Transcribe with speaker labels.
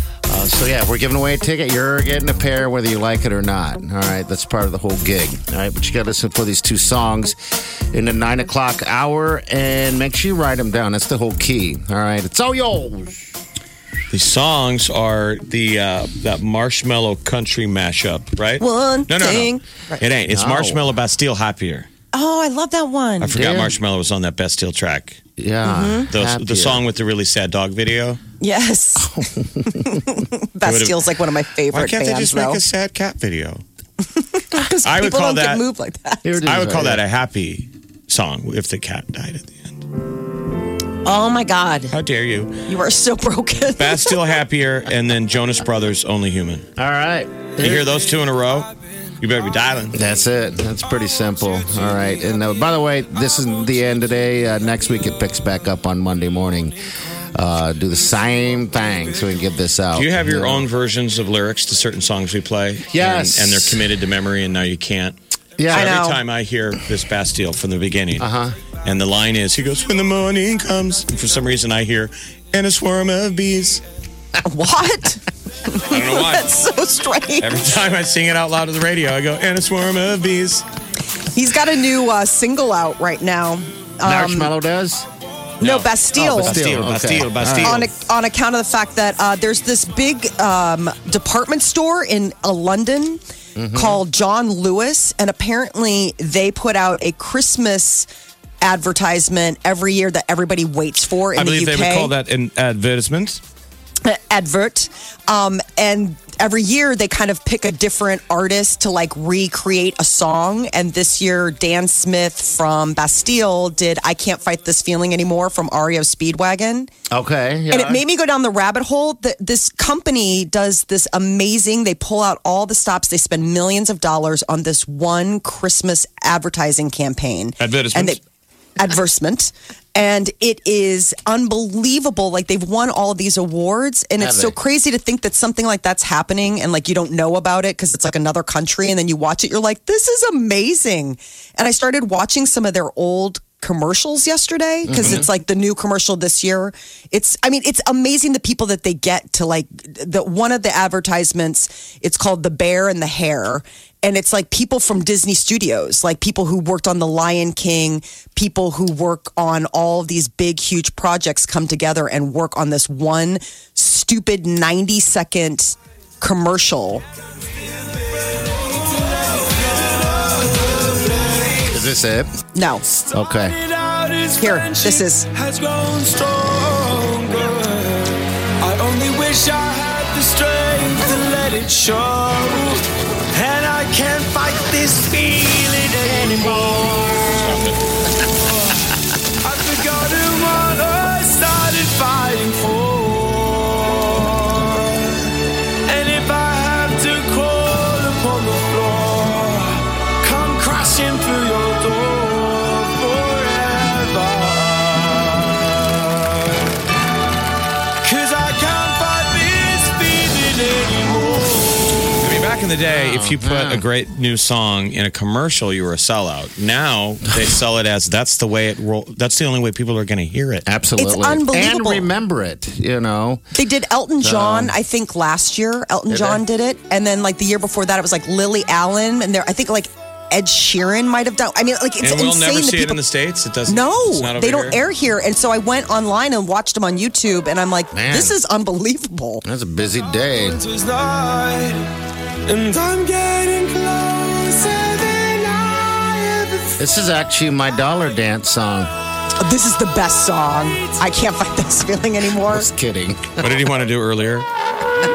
Speaker 1: Uh, so yeah, we're giving away a ticket. You're getting a pair whether you like it or not. All right, that's part of the whole gig. All right, but you got to listen for these two songs in the nine o'clock hour, and make sure you write them down. That's the whole key. All right, it's all yours.
Speaker 2: The songs are the uh, that marshmallow country mashup, right?
Speaker 3: One
Speaker 2: no,
Speaker 3: thing.
Speaker 2: No, no, It ain't. It's
Speaker 1: No.
Speaker 2: marshmallow Bastille happier.
Speaker 3: Oh, I love that one.
Speaker 2: I forgot
Speaker 1: Yeah.
Speaker 2: marshmallow was on that Bastille track.
Speaker 1: Yeah,
Speaker 2: The,
Speaker 1: Happier.
Speaker 2: the song with the really sad dog video.
Speaker 3: yes. Bastille's like one of my favorite
Speaker 2: Oh. Why can't
Speaker 3: bands,
Speaker 2: they just
Speaker 3: though.
Speaker 2: make a sad cat video?
Speaker 3: 'Cause
Speaker 2: I would
Speaker 3: people
Speaker 2: call
Speaker 3: don't get
Speaker 2: that-
Speaker 3: moved like that.
Speaker 1: Here it is,
Speaker 2: I would
Speaker 1: right
Speaker 2: call
Speaker 1: here.
Speaker 2: that a happy song if the cat died at the end.
Speaker 3: Oh my God,
Speaker 2: How dare you?
Speaker 3: you are so broken.
Speaker 2: Bastille happier and then Jonas Brothers only human.
Speaker 1: All right.
Speaker 2: You hear those two in a row? You better be dialing.
Speaker 1: That's it. That's pretty simple. All right. And uh, by the way, this is the end today. Uh, next week it picks back up on Monday morning. Uh, do the same thing so we can get this out.
Speaker 2: Do you have your own versions of lyrics to certain songs we play?
Speaker 1: Yes.
Speaker 2: And, and they're committed to memory and now you can't.
Speaker 1: Yeah.
Speaker 3: I know.
Speaker 2: Every time I hear this Bastille from the beginning, uh-huh. and the line is, he goes, when the morning comes. And for some reason I hear, and a swarm of bees.
Speaker 3: what?
Speaker 2: I don't know why.
Speaker 3: That's so strange.
Speaker 2: Every time I sing it out loud to the radio, I go, and a swarm of bees.
Speaker 3: He's got a new uh, single out right now. Um,
Speaker 1: Marshmallow does.
Speaker 3: No, Bastille.
Speaker 1: Oh,
Speaker 2: Bastille,
Speaker 1: Bastille. okay.
Speaker 2: Bastille, Bastille.
Speaker 3: on, on account of the fact that uh, there's this big um, department store in uh, London
Speaker 2: Mm-hmm.
Speaker 3: called John Lewis, and apparently they put out a Christmas advertisement every year that everybody waits for in
Speaker 2: I believe
Speaker 3: the
Speaker 2: they
Speaker 3: UK.
Speaker 2: would call that an advertisement.
Speaker 3: advert. Um, and every year they kind of pick a different artist to like recreate a song. And this year, Dan Smith from Bastille did I Can't Fight This Feeling Anymore from REO Speedwagon.
Speaker 1: Okay. Yeah.
Speaker 3: And it made me go down the rabbit hole that this company does this amazing, they pull out all the stops, they spend millions of dollars on this one Christmas advertising campaign.
Speaker 2: Advertisement.
Speaker 3: And they, advertisement. And it is unbelievable. Like they've won all of these awards, and it's
Speaker 1: Have
Speaker 3: so
Speaker 1: they?
Speaker 3: crazy to think that something like that's happening, and like you don't know about it because it's like another country, and then you watch it, you're like, this is amazing. And I started watching some of their old commercials yesterday because it's like the new commercial this year. It's, I mean, it's amazing the people that they get to like the one of the advertisements. It's called the Bear and the Hare, and it's like people from Disney Studios, like people who worked on The Lion King, people who work on all of these big, huge projects come together and work on this one stupid 90 second commercial.
Speaker 1: Is this it?
Speaker 3: No,
Speaker 1: Okay.
Speaker 3: here, this is.
Speaker 4: has grown stronger. I only wish I had the strength to let it show. And I can't fight this feeling anymore. I've forgotten what I started fighting for. And if I have to crawl upon the floor, come crashing through your door forever. Cause I can't fight this feeling anymore.
Speaker 2: I mean, back in the day,
Speaker 1: Oh,
Speaker 2: if you put a great new song in a commercial, you were a sellout. Now they sell it as that's the way it roll. That's the only way people are going to hear it.
Speaker 1: Absolutely.
Speaker 3: unbelievable.
Speaker 1: And remember it, you know.
Speaker 3: They did Elton John, I think last year. Elton
Speaker 1: Did
Speaker 3: John
Speaker 1: they?
Speaker 3: did it, and then like the year before that, it was like Lily Allen, and there I think like Ed Sheeran might have done. I mean, like it's
Speaker 2: and we'll
Speaker 3: insane.
Speaker 2: never
Speaker 3: that
Speaker 2: see it
Speaker 3: people-
Speaker 2: in the states. It doesn't. it's not
Speaker 3: No,
Speaker 2: over
Speaker 3: they don't
Speaker 2: here.
Speaker 3: air here. And so I went online and watched them on YouTube, and I'm like,
Speaker 1: Man.
Speaker 3: this is unbelievable.
Speaker 1: That's a busy day.
Speaker 4: Winter's night, and I'm getting closer than I ever
Speaker 1: This is actually my dollar dance song.
Speaker 3: This is the best song. I can't fight this feeling anymore.
Speaker 1: Just kidding.
Speaker 2: What did he want to do earlier?